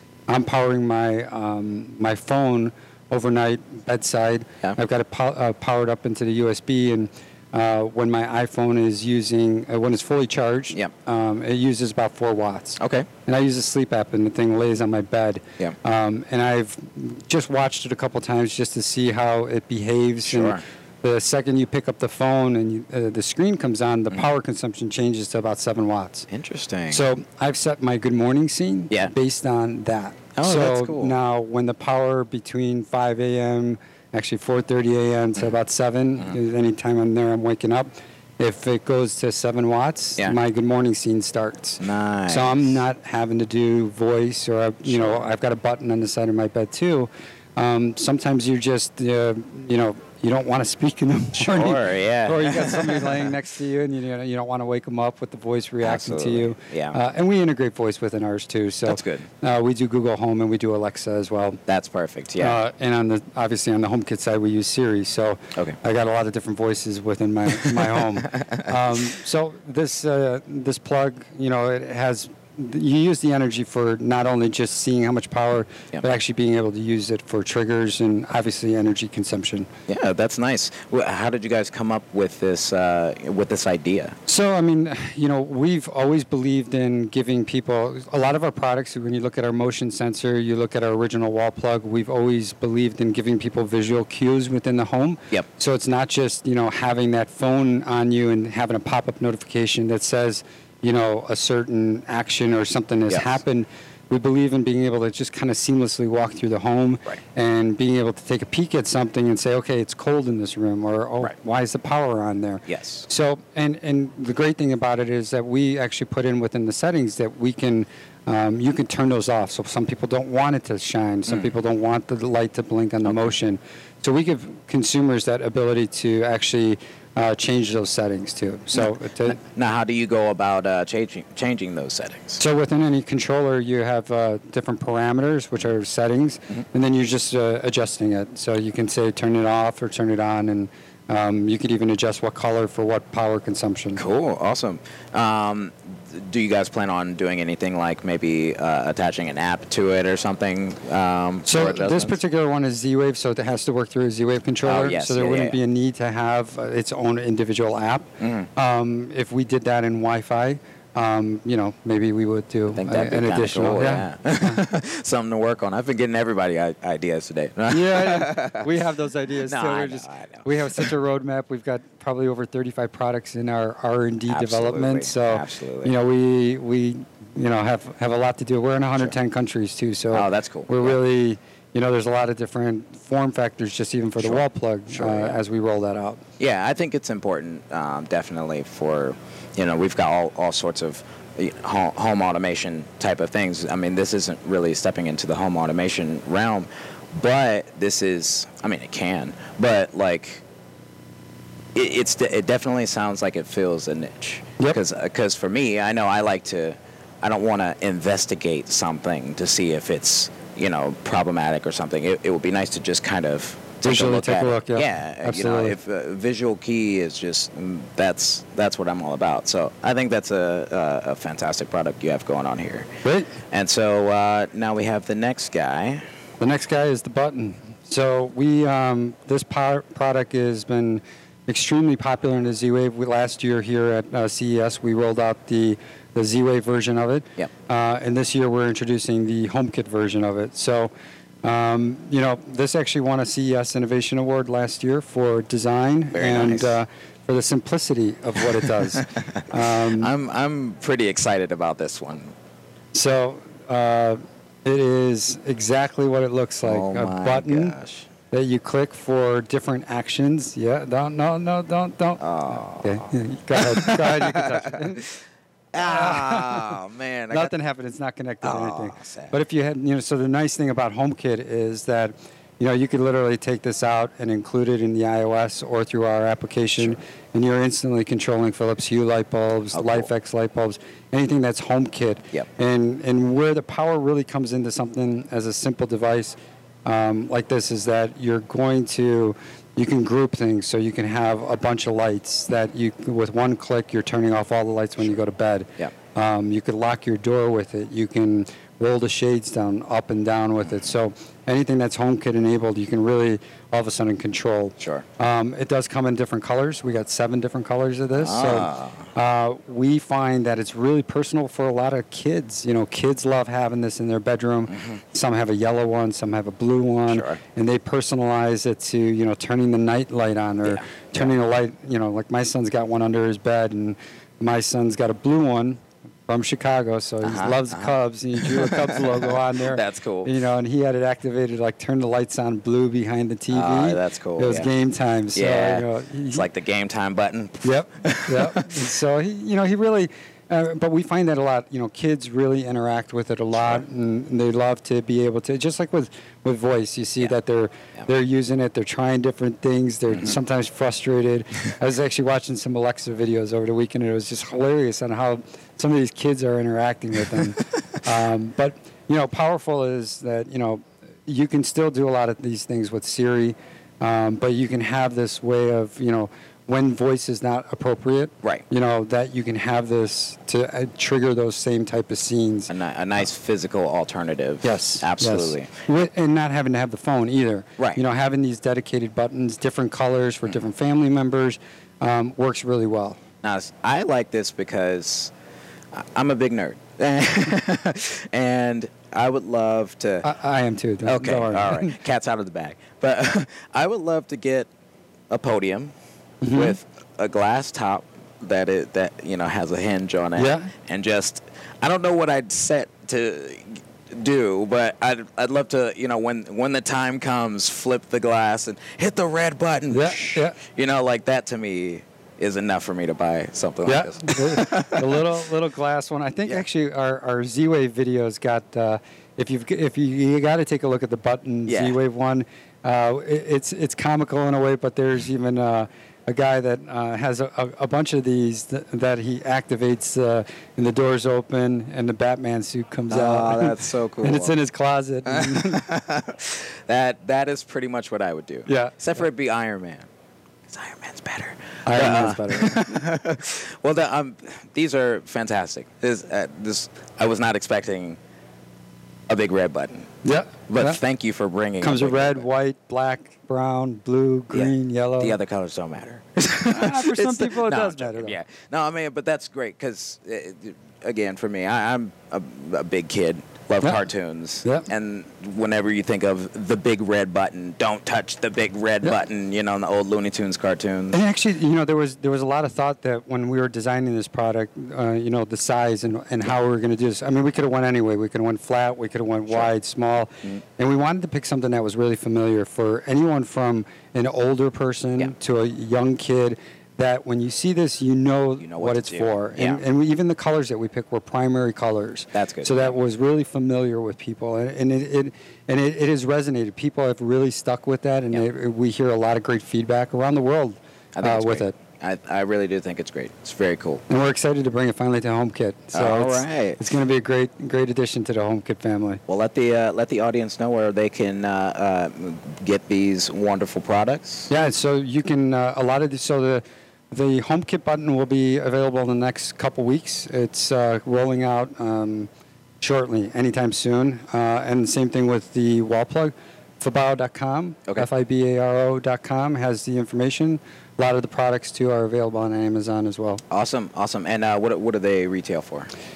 I'm powering my, um, my phone overnight bedside. Yeah. I've got it pow- uh, powered up into the USB. And uh, when my iPhone is using, uh, when it's fully charged, Yep. um, it uses about four watts. Okay. And I use a sleep app, and the thing lays on my bed. Yeah. Um, and I've just watched it a couple times just to see how it behaves. Sure. And the second you pick up the phone and you, uh, the screen comes on, the power consumption changes to about seven watts. Interesting. So I've set my good morning scene Yeah. based on that. Oh, so that's cool. Now, when the power between 5 a.m., actually 4:30 a.m. to about 7, Mm-hmm. any time I'm there, I'm waking up. If it goes to seven watts, Yeah. my good morning scene starts. Nice. So I'm not having to do voice or uh, you know I've got a button on the side of my bed too. Um, sometimes you just uh, you know you don't want to speak in the morning, Sure, yeah. or you got somebody laying next to you and you know, you don't want to wake them up with the voice reacting Absolutely. to you. Yeah. Uh, and we integrate voice within ours too. So That's good. Uh, we do Google Home and we do Alexa as well. that's perfect. Yeah. Uh, and on the obviously on the HomeKit side, we use Siri. So Okay. I got a lot of different voices within my my home. Um, so this uh, this plug, you know, it has you use the energy for not only just seeing how much power, Yeah. but actually being able to use it for triggers and obviously energy consumption. yeah, that's nice. Wh- How did you guys come up with this uh, with this idea? So, I mean, you know, we've always believed in giving people a lot of our products. When you look at our motion sensor, you look at our original wall plug, we've always believed in giving people visual cues within the home. Yep. So it's not just, you know, having that phone on you and having a pop up notification that says, you know, a certain action or something has Yes. happened. We believe in being able to just kind of seamlessly walk through the home Right. and being able to take a peek at something and say, okay, it's cold in this room, or oh, Right. why is the power on there? Yes. So, and and the great thing about it is that we actually put in within the settings that we can, um, you can turn those off. So some people don't want it to shine. Some people don't want the light to blink on the motion. So we give consumers that ability to actually uh, change those settings too. So it- it- Now, how do you go about uh, changing changing those settings? So within any controller, you have uh, different parameters, which are settings, and then you're just uh, adjusting it. So you can say turn it off or turn it on, and um, you could even adjust what color for what power consumption. Cool, awesome. Um, do you guys plan on doing anything like maybe uh, attaching an app to it or something? Um, for So this adjustments? particular one is Z-Wave, so it has to work through a Z-Wave controller. Oh, yes, So there yeah, wouldn't yeah, Mm-hmm. be a need to have uh, its own individual app. Um, if we did that in Wi-Fi, um, you know, maybe we would do I think a- that'd be an kinda additional. cool, something to work on. I've been getting everybody I- ideas today. yeah, yeah, we have those ideas. No, too. I We're know, I know. We have such a roadmap. We've got probably over 35 products in our R&D Absolutely, development. So, absolutely. you know, we we you know have have a lot to do. We're in 110 countries too. So, Oh, that's cool. We're Yeah. really you know, there's a lot of different form factors just even for the Sure. wall plug Sure, uh, yeah. as we roll that out. Yeah, I think it's important, um, definitely for, you know, we've got all, all sorts of eh, ho- home automation type of things. I mean, this isn't really stepping into the home automation realm, but this is, I mean, it can, but like, it, it's de- it definitely sounds like it fills a niche. Yep. Because for me, I know I like to, I don't want to investigate something to see if it's, you know, problematic or something. It, it would be nice to just kind of take Visually a look take at a it. look, yeah. yeah You Absolutely. know, if uh, visual key is just mm, that's that's what I'm all about. So I think that's a, a, a fantastic product you have going on here. Great. And so uh, now we have the next guy. The next guy is the button. So we um, this po- product has been extremely popular in the Z-Wave. We, last year here at uh, CES, we rolled out the the Z-Wave version of it. Yep. Uh, and this year we're introducing the HomeKit version of it. So, um, you know, this actually won a CES Innovation Award last year for design Very and nice. uh, for the simplicity of what it does. um, I'm I'm pretty excited about this one. so uh, it is exactly what it looks like. oh a my button gosh. that you click for different actions. Yeah, don't, no, no, don't, don't. Oh. Okay, go ahead. Go ahead. You can touch it. Ah man. I got- Oh, Nothing happened. It's not connected Aw, or anything. sad. But if you had, you know, so the nice thing about HomeKit is that, you know, you could literally take this out and include it in the iOS or through our application, and you're instantly controlling Philips Hue light bulbs, Oh, cool. LifeX light bulbs, anything that's HomeKit. Yep. And and where the power really comes into something as a simple device um, like this is that you're going to. You can group things, so you can have a bunch of lights that you, with one click, you're turning off all the lights when you go to bed. Yep. Um, you could lock your door with it. You can roll the shades down, up and down with it. So anything that's HomeKit enabled, you can really all of a sudden control. Sure. Um, it does come in different colors. We got seven different colors of this. So uh, we find that it's really personal for a lot of kids. You know, kids love having this in their bedroom. Some have a yellow one, some have a blue one, Mm-hmm. Sure. and they personalize it to you know turning the night light on or Yeah. turning a light. You know, like my son's got one under his bed, and my son's got a blue one. From Chicago, so he Uh-huh, loves uh-huh. Cubs, and he drew a Cubs logo on there. That's cool. You know, and he had it activated, like turn the lights on blue behind the TV. Ah, that's cool, It was yeah. game time, so yeah. you know, he- it's like the game time button. Yep, yep. And so he, you know, he really. Uh, but we find that a lot. You know, kids really interact with it a lot, and, and they love to be able to. Just like with with voice, you see that they're Yeah. Mm-hmm. they're using it. They're trying different things. They're sometimes frustrated. I was actually watching some Alexa videos over the weekend, and it was just hilarious on how some of these kids are interacting with them. um, but you know, powerful is that you know you can still do a lot of these things with Siri, um, but you can have this way of you know when voice is not appropriate, Right. You know that you can have this to uh, trigger those same type of scenes. A, ni- a nice physical alternative. Yes, yes. Absolutely. Wi- And not having to have the phone either. Right. Mm. You know, having these dedicated buttons, different colors for different family members, um, works really well. Now, s- I like this because I- I'm a big nerd. and I would love to. I, I am too. Don't, okay, don't all worry. right. Cat's out of the bag. But I would love to get a podium Mm-hmm. with a glass top that it that you know has a hinge on it. Yeah. And just I don't know what I'd set to do, but I'd I'd love to, you know, when when the time comes, flip the glass and hit the red button. Yeah, yeah. You know, like that to me is enough for me to buy something Yeah, like this. the the little little glass one. I think Yeah. actually our, our Z Wave videos got. Uh, if you've g- if you, you got to take a look at the button Yeah. Z Wave one. Uh, it, it's it's comical in a way, but there's even uh, a guy that uh, has a, a, a bunch of these th- that he activates uh, and the doors open and the Batman suit comes out. Oh, that's so cool. and it's in his closet. And- That that is pretty much what I would do. Yeah. Except for it'd be Iron Man. 'Cause Iron Man's better. Iron Uh, Man's better. Well, the, um, these are fantastic. This, uh, this I was not expecting a big red button, yeah. but yeah. thank you for bringing. a comes with big red, button. white, black, brown, blue, Yeah. green, yellow. The other colors don't matter. Ah, for some It's the- people, it no, I'm does joking. matter. though. Yeah. No, I mean, but that's great because, again, for me, I, I'm a, a big kid, love Yeah. cartoons, Yeah. and whenever you think of the big red button, don't touch the big red Yeah. button. You know, in the old Looney Tunes cartoons. And actually, you know, there was there was a lot of thought that when we were designing this product, uh, you know, the size and, and how we were going to do this. I mean, we could have went anyway. We could have went flat. We could have went wide, small, Mm-hmm. and we wanted to pick something that was really familiar for anyone from an older person Yeah. to a young kid. That when you see this, you know, You know what, what to it's do. for, and, Yeah. and we, even the colors that we picked were primary colors. That's good. So that was really familiar with people, and, and it, it and it, it has resonated. People have really stuck with that, and Yeah. it- we hear a lot of great feedback around the world I think uh, it's with great. it. I, I really do think it's great. It's very cool. And we're excited to bring it finally to HomeKit. So All it's, right. it's going to be a great, great addition to the HomeKit family. Well, let the uh, let the audience know where they can uh, uh, get these wonderful products. Yeah, so you can uh, a lot of the, so the the HomeKit button will be available in the next couple weeks. It's uh, rolling out um, shortly, anytime soon. Uh, and same thing with the wall plug. Fibaro.com, Okay. F-I-B-A-R-O.com has the information. A lot of the products too are available on Amazon as well. Awesome, awesome. And uh, what what do they retail for?